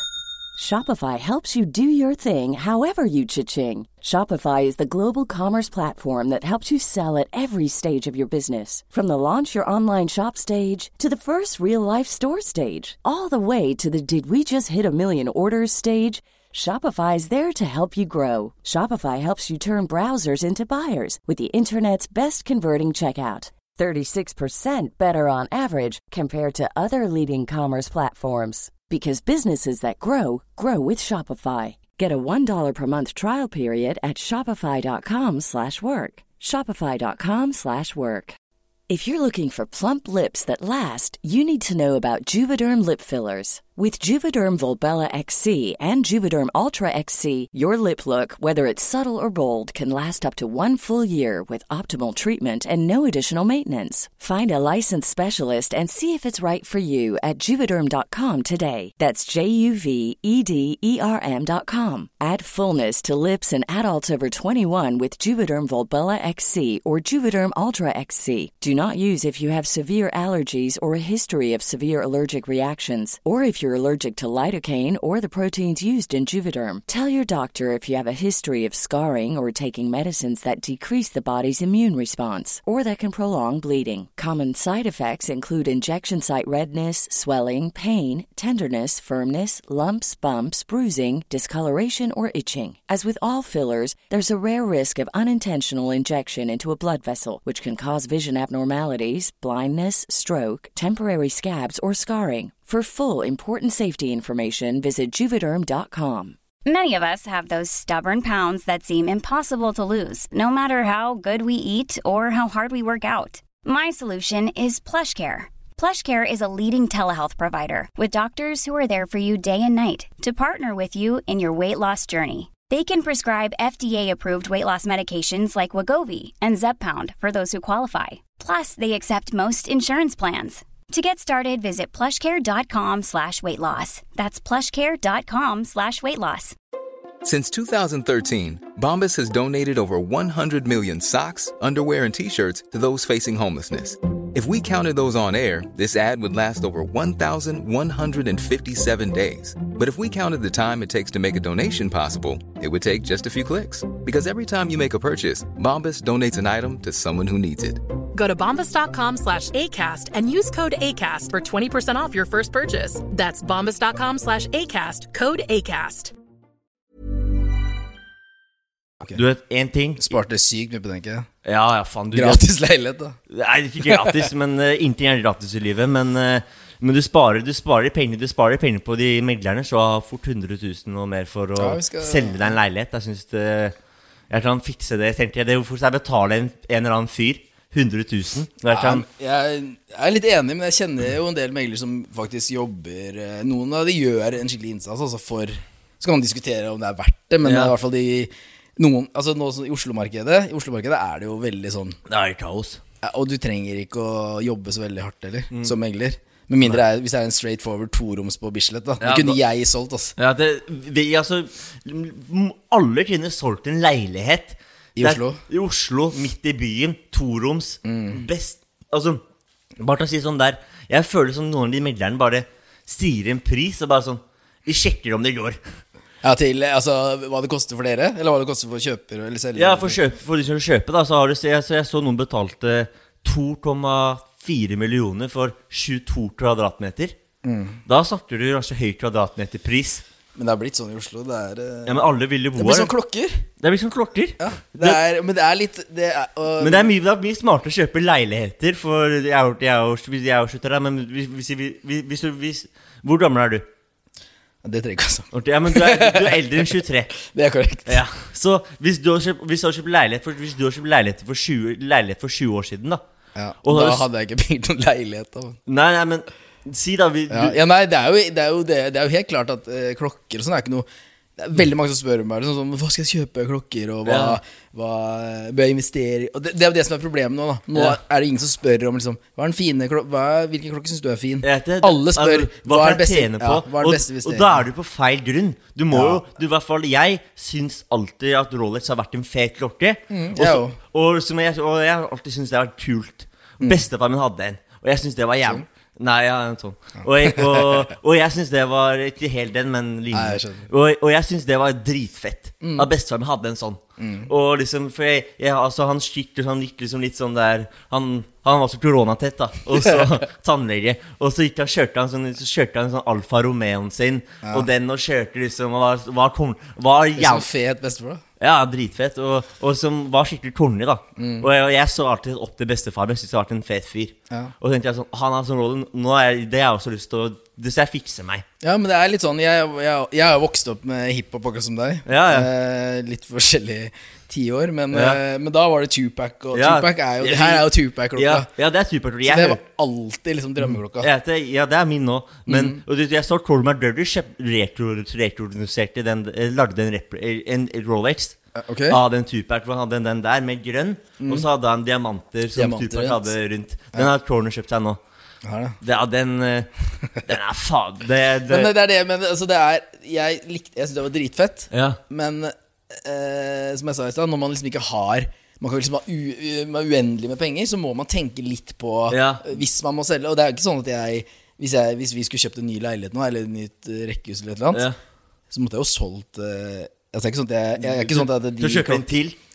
Shopify helps you do your thing however you cha-ching. Shopify is the global commerce platform that helps you sell at every stage of your business. From the launch your online shop stage to the first real life store stage, all the way to the did we just hit a million orders stage. Shopify is there to help you grow. Shopify helps you turn browsers into buyers with the internet's best converting checkout. 36% better on average compared to other leading commerce platforms because businesses that grow grow with Shopify. Get a $1 per month trial period at shopify.com/work. slash work. shopify.com/work. slash work. If you're looking for plump lips that last, you need to know about Juvederm lip fillers. With Juvederm Volbella XC and Juvederm Ultra XC, your lip look, whether it's subtle or bold, can last up to one full year with optimal treatment and no additional maintenance. Find a licensed specialist and see if it's right for you at juvederm.com today. That's J U V E D E R M.com. Add fullness to lips in adults over 21 with Juvederm Volbella XC or Juvederm Ultra XC. Do not use if you have severe allergies or a history of severe allergic reactions, or if you're you're allergic to lidocaine or the proteins used in Juvederm. Tell your doctor if you have a history of scarring or taking medicines that decrease the body's immune response or that can prolong bleeding. Common side effects include injection site redness, swelling, pain, tenderness, firmness, lumps, bumps, bruising, discoloration, or itching. As with all fillers, there's a rare risk of unintentional injection into a blood vessel, which can cause vision abnormalities, blindness, stroke, temporary scabs, or scarring. For full important safety information, visit juvederm.com. Many of us have those stubborn pounds that seem impossible to lose, no matter how good we eat or how hard we work out. My solution is PlushCare. PlushCare is a leading telehealth provider with doctors who are there for you day and night to partner with you in your weight loss journey. They can prescribe FDA-approved weight loss medications like Wagovi and Zepbound for those who qualify. Plus, they accept most insurance plans. To get started, visit plushcare.com slash weight loss. That's plushcare.com slash weight loss. Since 2013, Bombas has donated over 100 million socks, underwear, and t-shirts to those facing homelessness. If we counted those on air, this ad would last over 1,157 days. But if we counted the time it takes to make a donation possible, it would take just a few clicks. Because every time you make a purchase, Bombas donates an item to someone who needs it. Go to bombas.com slash ACAST and use code ACAST for 20% off your first purchase. That's bombas.com slash ACAST, code ACAST. Du vet én ting? Sparte sykt mye på den, ikke Ja, ja, faen. Du, Gratis leilighet, da. Nei, ikke gratis, men eh, ingenting er gratis i livet. Men, eh, men du, sparer, du sparer penger Du sparer penger på de meglerne, så fort 100 000 og mer for å Ja, vi skal- selge deg en leilighet. Jeg syns det Jeg kan fikse det, tenkte jeg. Det er Hvorfor skal jeg betale en, en eller annen fyr 100 000? Og jeg kan, Jeg er litt enig, men jeg kjenner jo en del meglere som faktisk jobber eh, Noen av de gjør en skikkelig innsats altså for Så kan man diskutere om det er verdt det, men Ja. det er i hvert fall de noen, altså nå som- I Oslo-markedet I Oslo-markedet er det jo veldig sånn det er kaos. ja, Og du trenger ikke å jobbe så veldig hardt heller, Mm. som megler. Med mindre det er, hvis det er en straight forward toroms på Bislett, da. Det Ja, kunne da- jeg solgt, altså. Ja, det, vi, altså, m- alle kunne solgt en leilighet. I Det er- Oslo? Mm. I Oslo, midt i byen. Toroms. Best Altså, bare til å si sånn der Jeg føler som noen av de meglerne bare sier en pris, og bare sånn De sjekker om det går. Ja, til altså, hva det koster for dere, eller hva det koster for kjøper eller selger. Ja, for, kjøp, for de som vil kjøpe, da, så har du så jeg, så jeg så noen betalte 2,4 millioner for 22 kvadratmeter. Mm. Da snakker du kanskje høy kvadratmeterpris. Men det har blitt sånn i Oslo. Det er eh, Ja, men alle vil jo bo Det blir her. sånn klokker. Det blir sånn klokker. Ja, det er, men det er litt det er, og, Men det er mye, det er mye smartere å kjøpe leiligheter, for jeg er jo- jeg er jo- jeg er jo slutter her, men hvis, hvis, hvis, hvis, du- hvis Hvor gammel er du? Det trenger ikke å snakke om. Ok, Ja, men du er, du er eldre enn 23. Det er korrekt. Ja, så hvis du har kjøpt, hvis du har kjøpt leilighet for, hvis du har kjøpt leiligheter for 20, leilighet for 20 år siden, da Ja, Og da da- hadde jeg ikke bygd noen leilighet. Da. Nei, nei, men si da vi, du, Ja, ja, nei, det er, jo, det, er jo det, det er jo helt klart at eh, klokker og sånn er ikke noe det er veldig mange som spør om det. Sånn, som, hva skal jeg kjøpe klokker, og hva, Ja. hva eh, bør jeg investere i? Og det, det er jo det som er problemet nå. da Nå Ja. er det ingen som spør om liksom, hva er den fine klok hva, er- hvilken klokke syns du er fin. Jeg vet ikke, Alle spør altså, hva, hva kan er den beste, jeg tjene på? ja, hva er den beste og, og da investeringen. er du på feil grunn. Du må Ja. jo, du, i hvert fall jeg syns alltid at Rolex har vært en fet klokke. og, Mm, jeg så, også. Mm. og, som jeg, og jeg har alltid syntes det har vært kult. Bestefaren min hadde en, og jeg syns det var jævlig. Nei, ja, en sånn. Og jeg, og, og jeg syns det var ikke helt den, men Nei, lignende. jeg skjønner. Og, og jeg syns det var dritfett. Mm. At bestefaren min hadde en sånn. Og liksom, for jeg, jeg, altså Han skikk, liksom, han gikk liksom litt sånn der Han, han var så koronatett, da. Og så tannlege. Og så gikk han, kjørte han sånn, så kjørte han sånn Alfa Romeoen sin, og den og kjørte liksom og var, var, kon- var Det er sånn jæv- fet bestefar. da. ja, dritfett. Og, og som var skikkelig corny, da. Og, jeg, og jeg så alltid opp til bestefar min. Syntes det var en fet fyr. Mm. Ja. Og så tenkte jeg sånn Han har sånn rolle, nå er jeg, det har jeg også lyst til å Det skal jeg fikse meg. Ja, men det er litt sånn Jeg, jeg, jeg har jo vokst opp med hiphop akkurat som deg. Ja, ja. Eh, litt forskjellige tiår, men, Ja. eh, men da var det Tupac. Og Ja. Tupac er jo, det her er jo Tupac-klokka. Ja, ja det er supert. Så Jeg det hører- var alltid liksom drømmeklokka. Jeg heter, ja, det er min nå. Men Mm. og du, jeg så Colin McDurdy retroduserte den eh, Lagde en, rep- eh, en Rolex Ok. Mm. av den Tupac. for Han hadde den der med grønn, og så hadde han diamanter som Diamanter, Tupac ja. hadde rundt. Den har Corner kjøpt seg nå. Her, da. Det, ja, den, eh, den er faen det, det, Men det, det er det, men altså det er Jeg, likte- jeg syns det var dritfett, Ja. men eh, som jeg sa i stad, når man liksom ikke har man kan liksom ha u, u, man er uendelig med penger, så må man tenke litt på Ja. eh, hvis man må selge. Og det er jo ikke sånn at jeg hvis, jeg, hvis vi skulle kjøpt en ny leilighet nå, eller et nytt eh, rekkehus eller et eller annet, Ja. så måtte jeg jo solgt eh, altså, det er ikke sånn at jeg, jeg, jeg er ikke sånn at de Du kjøper en til?